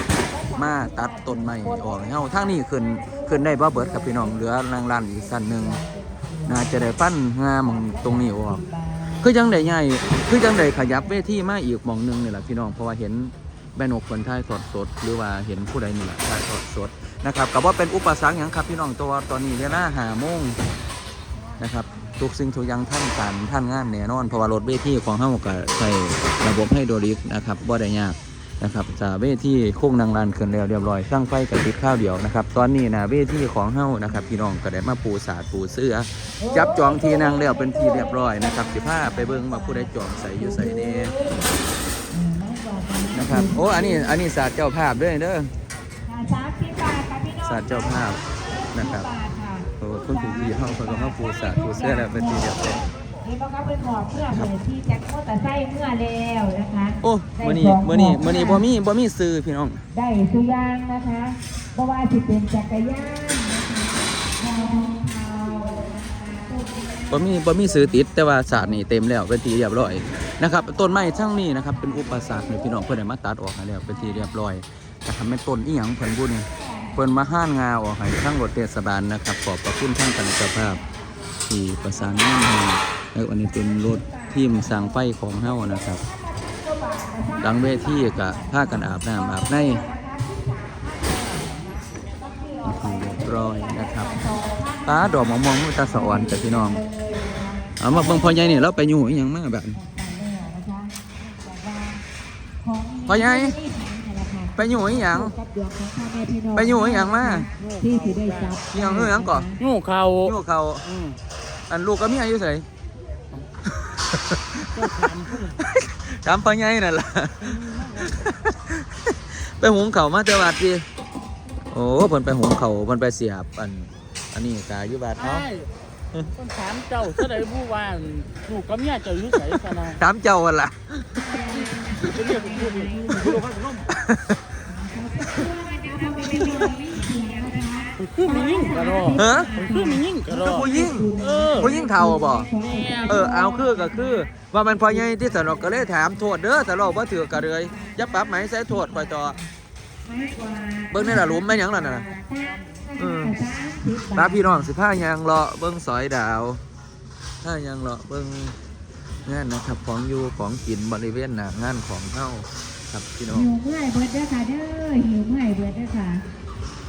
มาตัดต้นไม้ออกให้เฮาทางนี้ขึ้นขึ้นได้บ่เบิดครับพี่น้องเหลือลางลานอีกสั้นหนึงน่าจะได้ฟันงามของตรงนี้ออก คือจังไดใหญ่คือจังไดขยับเวทีมาอีกหมองหนึงนี่แหละพี่น้องเพราะว่าเห็นแม่นกคนท้ายสดสด หรือว่าเห็นผู้ใดนี่แหละท้ายสดสดนะครับกับว่าเป็นอุปสรรคอย่างครับพี่น้องตัวตอนนี้เวลาหาโมงนะครับทุกสิ่งทุกอย่างท่านการท่านงานแน่นอนเพราะว่ารถเวทีของเฮาก็ใช้ระบบให้โดริกนะครับบ่ได้ยาก นะครับจะเวทีโค้งนางลานขึ้นแล้วเรียบร้อยสร้างไฟกับติดข้าวเดียวนะครับ ตอนนี้นะเวทีของเฮานะครับ พี่น้องก็ได้มาปูสาดปูเสื้อ จับจองที่นั่งแล้วเป็นที่เรียบร้อยนะครับสิพาไปเบิ่งว่าผู้ใดจองใส่อยู่ใส่เน่นะครับโอ้อันนี้อันนี้ศาสตร์เจ้าภาพด้วยเด้อสามสิบบาทค่ะพี่น้องศาสตร์เจ้าภาพนะครับบาทค่ะโอ้คนถูกที่เฮาเพิ่นก็มาปูสาดปูเสื้อแล้วเป็นที่เรียบร้อย นี่ก็เขาไปขอเมื่อเหมือนที่แจ็คโมอเตอร์ไซค์เมื่อแล้วนะคะโอ้มื้อนี้มื้อนี้มื้อนี้บ่มีบ่มีซื้อพี่น้อง ได้สุยางนะคะเพราะว่าสิเป็นจักรยานนะคะทองเทานะคะบ่มีบ่มีซื้อติดแต่ว่าศาสตร์นี่เต็มแล้วเป็นที่เรียบร้อยนะครับต้นไม้ทั้งนี้นะครับเป็นอุปสรรคนี่พี่น้องเพิ่นได้มาตัดออกให้แล้วเป็นที่เรียบร้อยแต่ทำเป็นต้นอีหยังเพิ่นบุญนี่เพิ่นมาห้านงาออกให้ทั้งรถเทศบาลนะครับขอบพระคุณทั้งคณะเจ้าภาพที่ประสานงานให้แล้ว อันนี้เป็นรถทีมสร้างไฟของเฮานะครับดังเวทีก็พากันอาบน้ำอาบในนี่คือเรียบร้อยนะครับตาดอกมะม่วงมันตาสะอ่อนแต่พี่น้องเอามาเบิ่งพ่อใหญ่นี่เราไปอยู่อีหยังมาแบบนี้พ่อใหญ่ไปอยู่อีหยังไปอยู่อีหยังมาที่สิได้จับอีหยังเอ้ยหยังก่อนงูเขาอยู่เขาอันลูกก็มีอายุไส ถามพ่อใหญ่นั่นล่ะ ไปหุงเขาวมาแต่วัดดิโอ้เพิ่นไปหุงเขาวเพิ่นไปเสียบอัน อันนี้กาอยู่บาดเนาะ ใช่ต้องถามเจ้าถ้าได้ผู้ว่าลูกกับเมียเจ้าอยู่ไสซะนะถามเจ้าหั่นล่ะไปเรียกลูกลูกเคือมียิ่งกระรอกฮะคือมียิ่งกระรคืออกผู้หญิงเออผู้หญิงเฒ่าบ่แม่เออเอาคือก็คือ ว่ามันพ่อใหญ่ที่สนอกก็เลยถามโทษเด้อแต่เราบ่ถือก็เลยอย่าปรับไหมใส่โทษคอยต่อเบิ่งในละหลุมแม่นหยังล่ะน่ะเออตาพี่น้องสิพายางเลาะเบิ้งสอยดาวถ้ายางเลาะเบิ้งงานนะครับของอยู่ของกินบริเวณหน้างานของเฮาครับพี่น้องหิวเมื่อยเบิดเด้อค่ะเด้อหิวเมื่อยเบิดเด้อค่ะ